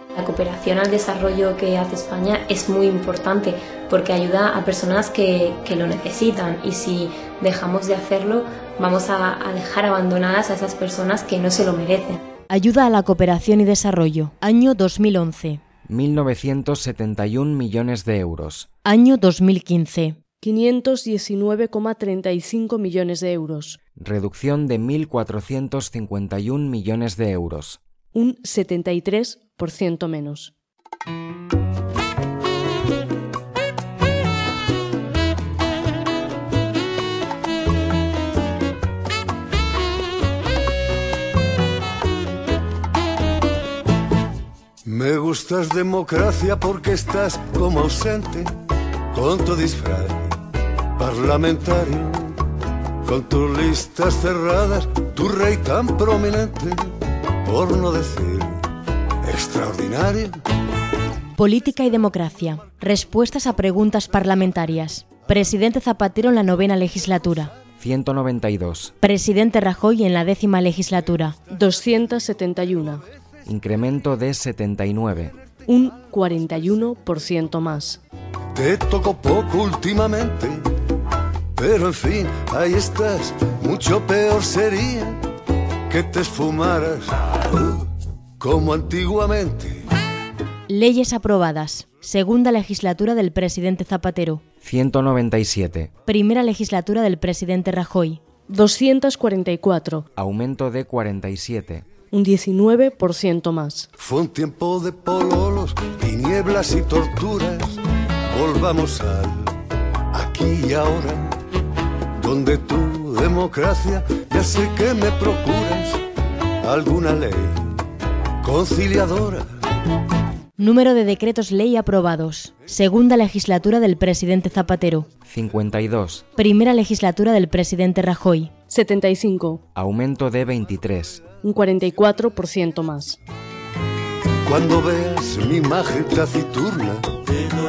La cooperación al desarrollo que hace España es muy importante porque ayuda a personas que, que lo necesitan y si dejamos de hacerlo vamos a- a dejar abandonadas a esas personas que no se lo merecen. Ayuda a la cooperación y desarrollo, año 2011. 1.971 millones de euros. Año 2015, 519,35 millones de euros, Reducción de 1.451 millones de euros. un 73% menos. Me gustas democracia porque estás como ausente con tu disfraz parlamentario, con tus listas cerradas, tu rey tan prominente, por no decir extraordinario. Política y democracia. Respuestas a preguntas parlamentarias. Presidente Zapatero en la novena legislatura. 192. Presidente Rajoy en la décima legislatura. 271, Incremento de 79. un 41% más. Te tocó poco últimamente, pero en fin, ahí estás. Mucho peor sería que te esfumaras uh, como antiguamente. Leyes aprobadas. Segunda legislatura del presidente Zapatero. 197. Primera legislatura del presidente Rajoy. 244, Aumento de 47. un 19% más. Fue un tiempo de pololos y nieblas y torturas. Volvamos al aquí y ahora, donde tu democracia ya sé que me procuras alguna ley conciliadora. Número de decretos ley aprobados. Segunda legislatura del presidente Zapatero. 52. Primera legislatura del presidente Rajoy. 75, Aumento de 23. un 44% más. Cuando veas mi imagen taciturna